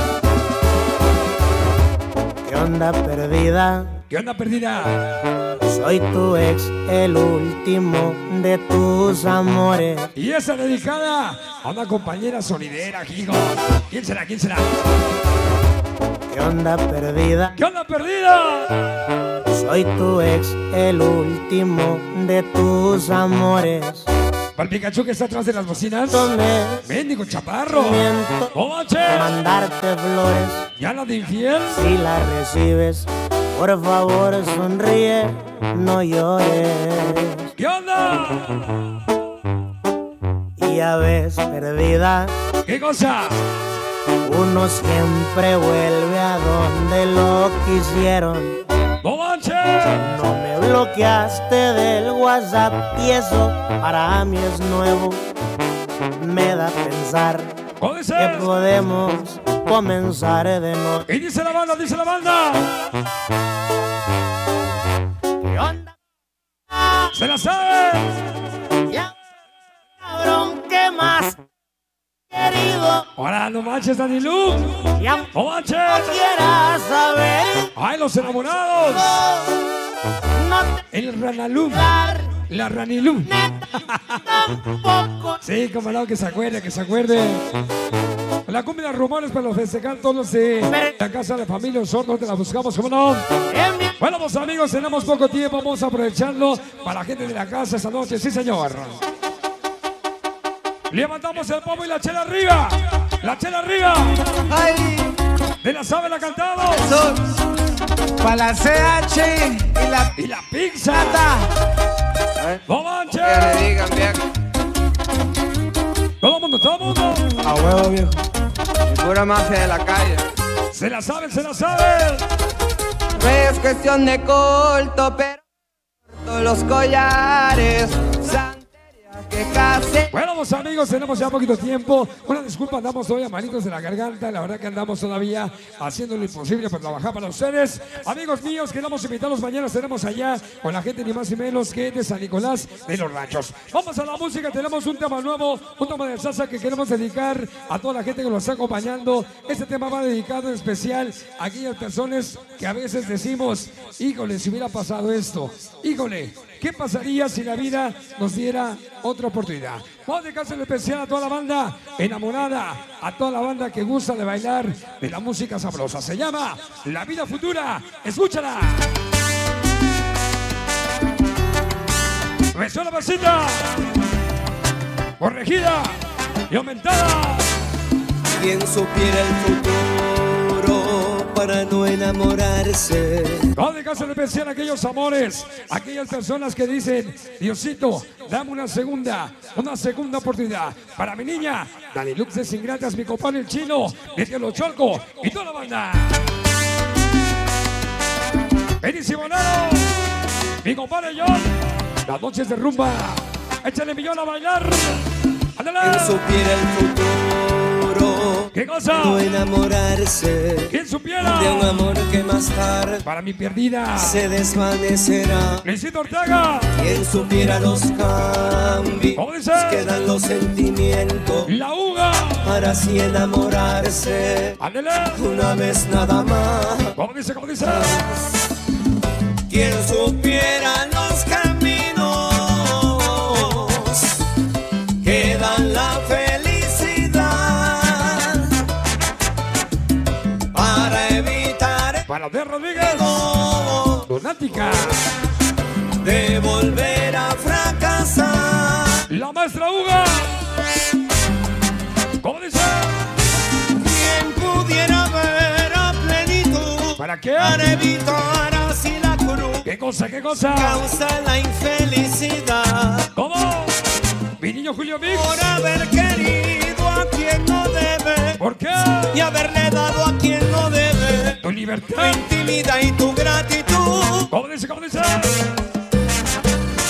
¿Qué onda perdida? ¿Qué onda perdida? Soy tu ex, el último de tus amores. Y esa dedicada a una compañera sonidera, hijo. ¿Quién será? ¿Quién será? ¿Qué onda perdida? ¿Qué onda perdida? Soy tu ex, el último de tus amores. Para el Pikachu que está atrás de las bocinas. Méndigo chaparro. mandarte flores. ¿Ya la de infiel? Si la recibes, por favor sonríe, no llores. ¿Qué onda? Y ya ves, perdida, ¿Qué cosa? uno siempre vuelve a donde lo quisieron. ¡No manches! No me bloqueaste del WhatsApp y eso para mí es nuevo. Me da pensar ¿Cómo que podemos comenzar de nuevo. Y dice la banda, dice la banda. ¿Qué onda? ¡Se la sabe! Ya, cabrón, ¿qué más? Querido, Ahora no manches, Dani Lu. ya ¡No manches! quieras saber, ¡Ay, los enamorados! no El te dar La tampoco. Sí, como no, que se acuerde, que se acuerde. La cumbia de rumores para los festejar todos los de la casa de la familia Osorno, te la buscamos, ¿cómo no? Bueno, pues amigos, tenemos poco tiempo, vamos a aprovecharlo para la gente de la casa esta noche, sí señor. Levantamos el pomo y la chela arriba, la chela arriba, de la sabe la cantamos, para la CH y la y la pizza, pata. no Que manches, le digan, viejo. todo el mundo, todo el mundo, A huevo, viejo. Pura mafia de la calle. se la saben, se la saben. No es cuestión de corto, pero todos los collares. Bueno, pues amigos, tenemos ya poquito tiempo. Una disculpa, andamos todavía manitos de la garganta. La verdad que andamos todavía haciendo lo imposible para trabajar para ustedes. Amigos míos, queremos invitarlos mañana. Tenemos allá con la gente ni más ni menos que de San Nicolás de los Ranchos. Vamos a la música, tenemos un tema nuevo, un tema de salsa que queremos dedicar a toda la gente que nos está acompañando. Este tema va dedicado en especial a aquellas personas que a veces decimos, híjole, si hubiera pasado esto, híjole, ¿Qué pasaría si la vida nos diera otra oportunidad? Vamos a dedicarse especial a toda la banda enamorada, a toda la banda que gusta de bailar de la música sabrosa. Se llama La Vida Futura. Escúchala. Resuena pasita. Corregida y aumentada. Quien supiera el futuro para no enamorarse. A dedicarse en especial aquellos amores, aquellas personas que dicen, Diosito, dame una segunda, una segunda oportunidad. Para mi niña, Dani Luxes Ingratas, mi compadre el chino, desde los Cholco y toda la banda. Benísimo Naro, mi compadre John, las noches de rumba. Échale millón a bailar. Futuro ¿Qué cosa? no enamorarse ¿Quién de un supiera? amor que más tarde Para mi perdida. se desvanecerá. Luisito Ortega. Quien supiera los cambios ¿Cómo dice? que dan los sentimientos La Uga. para así enamorarse Ándale. una vez nada más. ¿Cómo dice? ¿Cómo dice? Quien supiera de volver a fracasar. La maestra Uga. ¿Cómo dice? Quien pudiera ver a plenitud ¿Para qué? para evitar así la cruz ¿Qué cosa, qué cosa? causa la infelicidad ¿Cómo? Mi niño Julio Mix. por haber querido quien no debe ¿Por qué? y haberle dado a quien no debe Tu tu libertad. intimidad y tu gratitud. ¿Cómo dice, cómo dice?